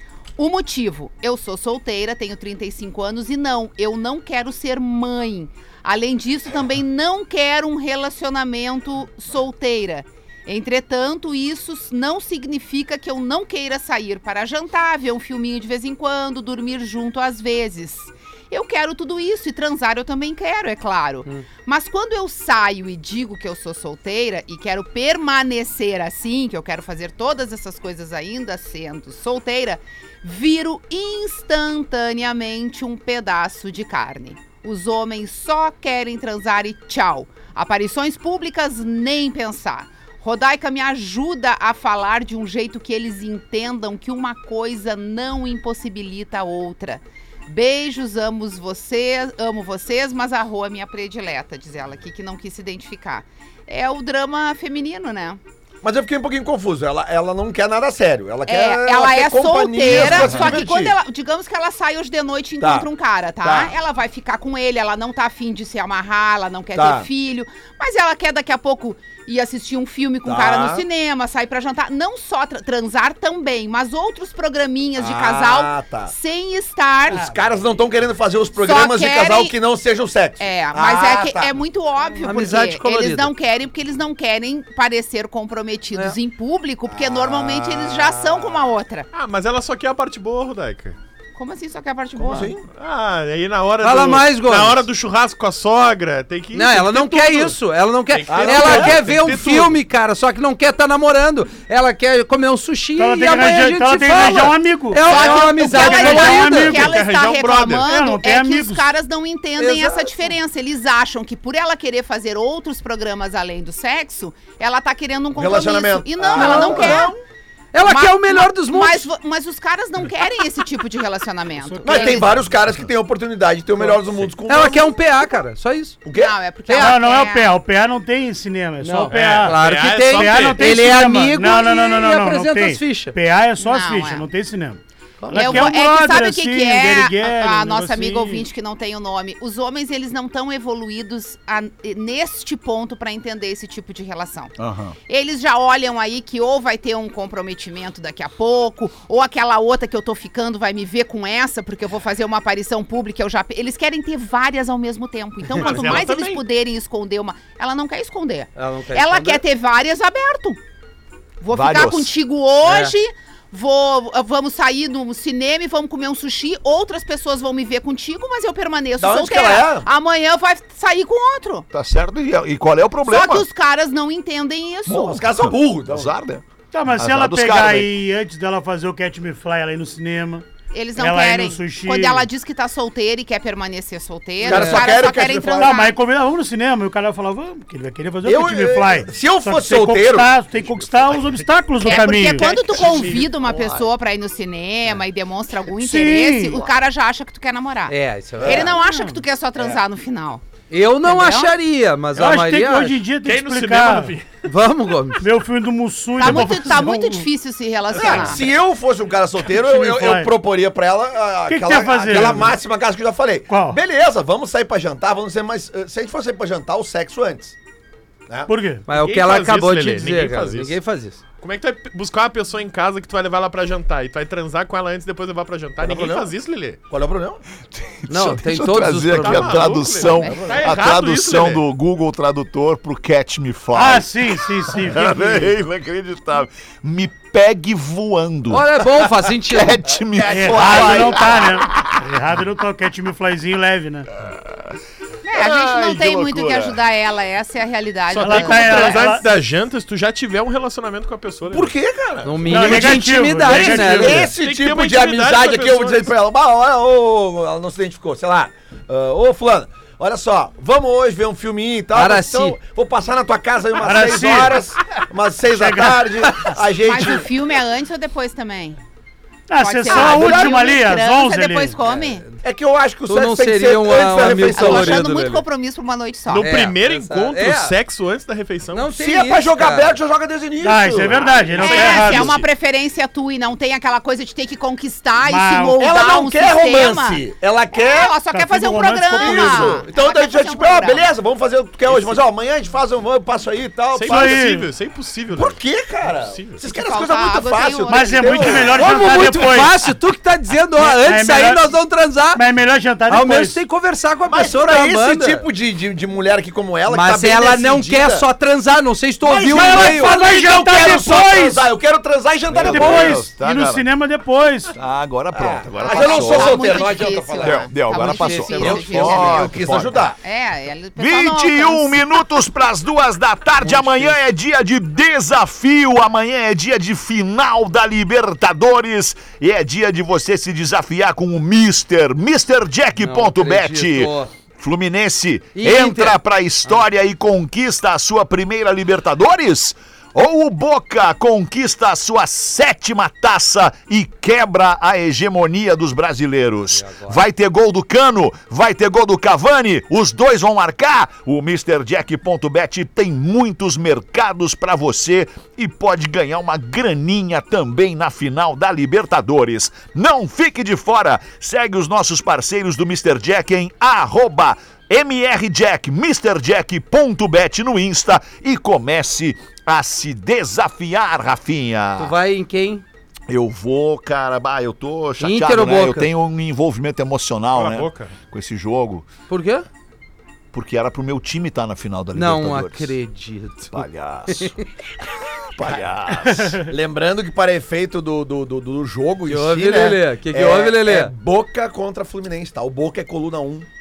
O motivo, eu sou solteira, tenho 35 anos e não, eu não quero ser mãe. Além disso, também não quero um relacionamento solteira. Entretanto, isso s- não significa que eu não queira sair para jantar, ver um filminho de vez em quando, dormir junto às vezes. Eu quero tudo isso e transar eu também quero, é claro. Hum. Mas quando eu saio e digo que eu sou solteira e quero permanecer assim, que eu quero fazer todas essas coisas ainda sendo solteira, viro instantaneamente um pedaço de carne. Os homens só querem transar e tchau. Aparições públicas, nem pensar. Rodaica me ajuda a falar de um jeito que eles entendam que uma coisa não impossibilita a outra. Beijos, amo vocês, amo vocês, mas a rua é minha predileta, diz ela aqui, que não quis se identificar. É o drama feminino, né? Mas eu fiquei um pouquinho confuso. Ela, ela não quer nada sério. Ela É, quer. ela quer é companhia solteira, pra se só que divertir. quando ela. Digamos que ela sai hoje de noite e Tá. encontra um cara, tá? Tá. Ela vai ficar com ele, ela não tá afim de se amarrar, ela não quer Tá. ter filho, mas ela quer daqui a pouco ir assistir um filme com o Tá. cara no cinema, sair pra jantar. Não só tra- transar também, mas outros programinhas de Ah, casal tá. Ah. sem estar. Os caras não estão querendo fazer os programas querem- de casal que não sejam sexo. É, mas Ah, é que tá. é muito óbvio, Amizade porque eles colorida. não querem, porque eles não querem parecer comprometidos É. em público, porque normalmente eles já são com uma outra. Ah, mas ela só quer a parte boa, Rodaica. Como assim só quer a parte boa? Ah, aí na hora Fala do, mais, Gomes. Na hora do churrasco com a sogra, tem que Não, ela não quer isso. Ela não quer. Tem que ter ela tudo, quer tem ver que um ter filme, cara, só que não quer estar namorando. Ela quer comer um sushi Então ela e tem que amanhã a arranjar- gente então ela se tem que arranjar um fala. amigo. É, uma- é uma O que ela, amizade quer arranjar um está- colorida. o que ela quer está arranjar um brother. É, reclamando não tem é que amigos. os caras não entendem Exato. essa diferença. Eles acham que por ela querer fazer outros programas além do sexo, ela tá querendo um compromisso. Relacionamento. Ah, E não, ela não quer. Ela Mas- quer o melhor dos mundos. Mas, vo- mas os caras não querem esse tipo de relacionamento. Mas tem Eles- vários caras que têm a oportunidade de ter o melhor dos mundos com é Ela nós. quer um PA, cara. Só isso. O quê? Não, é porque Não, ela não é o quer- PA. O PA não tem cinema, é só o PA. Claro PA que é tem. só PA não tem Ele é cinema. amigo não, não, não, e não, não, não, apresenta não tem. as fichas. PA é só as Não, fichas, é. não tem cinema. Ela Eu quer vou- um é que brother, sabe o que, assim, que um é guerigueiro, a, a um nossa negocinho. amiga ouvinte que não tem o nome? Os homens, eles não estão evoluídos a- neste ponto pra entender esse tipo de relação. Eles já olham aí que ou vai ter um comprometimento daqui a pouco, ou aquela outra que eu tô ficando vai me ver com essa, porque eu vou fazer uma aparição pública, eu já... pe- Eles querem ter várias ao mesmo tempo. Então, quanto ela mais eles também. puderem esconder uma... Ela não quer esconder. Ela não quer Ela esconder. quer ter várias aberto. Vou Vários. ficar contigo É. hoje, vou, vamos sair no cinema e vamos comer um sushi. Outras pessoas vão me ver contigo, mas eu permaneço Da onde solteira. que ela é? Amanhã vai sair com outro. Tá certo? E, e qual é o problema? Só que os caras não entendem isso. Bom, os caras são burros. então. Azar, né? Tá, mas se Azar ela dos pegar caras, aí, antes dela fazer o Catch Me Fly, ela ir no cinema. Eles não Ela é querem. no sushi. Quando ela diz que tá solteira e quer permanecer solteira, Os caras só querem que a gente transar. Tá, mas aí convida, vamos no cinema. E o cara vai falar, vamos, que ele vai querer fazer Eu- o Catch Me Fly. se eu Só fosse que tem que solteiro- conquistar- Tem que conquistar os obstáculos do É caminho. porque quando tu convida uma pessoa pra ir no cinema e demonstra algum Sim. interesse, o cara já acha que tu quer namorar. É, isso é Ele verdade. não acha que tu quer só transar no final. Eu não Entendeu? acharia, mas Eu a acho que tem Maria. que, hoje em dia tem Quem que no cinema, explicar. filho? Vamos, Gomes. Ver o filme do Mussum e Tá depois muito, fazer tá um- muito difícil se Ah, relacionar. se eu fosse um cara solteiro, eu, eu- eu proporia pra ela ah, Que que aquela, tá você ia fazer? aquela máxima casa que eu já falei. Qual? Beleza, vamos sair pra jantar, vamos ser mais. eh, Se a gente for sair pra jantar, o sexo antes. né? Por quê? Mas é o Ninguém que ela faz acabou isso, de Lelê, dizer, ninguém cara. faz isso. Ninguém faz isso. Como é que tu vai buscar uma pessoa em casa que tu vai levar ela pra jantar e tu vai transar com ela antes e depois levar pra jantar? Não, Ninguém não. faz isso, Lelê. Qual é o problema? Não, Deixa- tem deixa eu todos os trazer aqui problemas. a Tá tradução, maluco, Lelê? Tá a errado tradução isso, Lelê. do Google Tradutor pro Catch Me Fly. Ah, sim, sim, sim. Cara, é inacreditável. Me pegue voando. Olha, é bom, faz sentido. Catch Me é, Errado não Fly. tá, né? Errado não tá, o Cat Me Flyzinho leve, né? É, a gente não Ai, que tem muito o que loucura. ajudar ela, essa é a realidade. Só da- tem tá- como ela- transar ela- antes da janta se tu já tiver um relacionamento com a pessoa. Lelê. Por quê, cara? No mínimo de negativo, intimidade, né? negativo. Lelê? Esse Tem que ter tipo uma de intimidade amizade com a aqui, eu vou pessoa, dizer pra ela, bah, olha, ô, ela não se identificou, sei lá. ah, Ô, fulano, olha só, vamos hoje ver um filminho e tal. Para mas si. Então, vou passar na tua casa aí umas Para seis si. horas, umas seis da tarde, a Mas o gente... filme é antes ou depois também? Ah, Pode sessão ser a antes. última Filme ali, às transa, 11 ali. depois come. É que eu acho que o Tu sexo não tem que ser seria um- antes da um amigo Eu tô refeição. colorido. achando muito Lelê. compromisso pra uma noite só. No É, primeiro essa- encontro, é. sexo antes da refeição. Não Se tem é pra isso, jogar cara. aberto, já joga desde o início. Ah, isso é verdade, ele não tá É, errado. se é uma preferência tua e não tem aquela coisa de ter que conquistar e Mas se moldar Ela não um quer sistema. romance, ela É, quer... ela só Tá quer fazer um tudo romântico programa. comigo. Então Ela daí quer já fazer tipo, um ah, programa. beleza, vamos fazer o que tu quer hoje, mas ó, amanhã a gente faz um, eu passo aí e tal. Isso é pá. aí. impossível, isso é impossível. Por Lelê. quê, cara? Impossível. Vocês querem as Falta coisas muito água, tem fáceis. outro. Mas é Tem muito um- melhor Como jantar muito depois. fácil, tu que tá dizendo, ó, É, antes é aí melhor- nós vamos transar. Mas é melhor jantar Ao depois. menos tem que conversar com a Mas pessoa pra da esse banda. tipo de, de, de mulher aqui como ela, Mas que tá bem ela não decidida, quer só transar, não sei se tu ouviu o mas ela e-mail. fala em jantar Eu quero depois. só transar, eu quero transar e jantar Meu depois. Deus, Depois, tá, e no cara. cinema depois. Ah, agora pronto. Agora Mas eu não passou. sou solteiro, Tá muito não adianta difícil, falar. né? Deu, deu, Tá agora muito passou. difícil, Deu, difícil. pode, Eu quis pode. ajudar. É, ela- o pessoal não 21 alcança. minutos pras duas da tarde. Amanhã é dia de desafio. Amanhã é dia de final da Libertadores. E é dia de você se desafiar com o Mister. MrJack.bet. Não acredito. Fluminense Inter. entra pra história e conquista a sua primeira Libertadores? Ou o Boca conquista a sua sétima taça e quebra a hegemonia dos brasileiros? Vai ter gol do Cano, vai ter gol do Cavani, os dois vão marcar? O MrJack.bet tem muitos mercados pra você e pode ganhar uma graninha também na final da Libertadores. Não fique de fora, segue os nossos parceiros do Mr. Jack em arroba MRJack, MrJack.bet no Insta e comece a se desafiar, Tu Rafinha. vai em quem? Eu vou, cara, bah, eu tô chateado, Inter ou né? Eu Boca? tenho um envolvimento emocional, Cala a É. né, boca. com esse jogo, Por quê? porque era pro meu time tá estar na final da Não Libertadores. acredito. Palhaço. Palhaço. Lembrando que para efeito do, do, do, do jogo né, é Que houve, Lelê? Que que houve, Lelê? Boca contra Fluminense, tá? O Boca é coluna 1.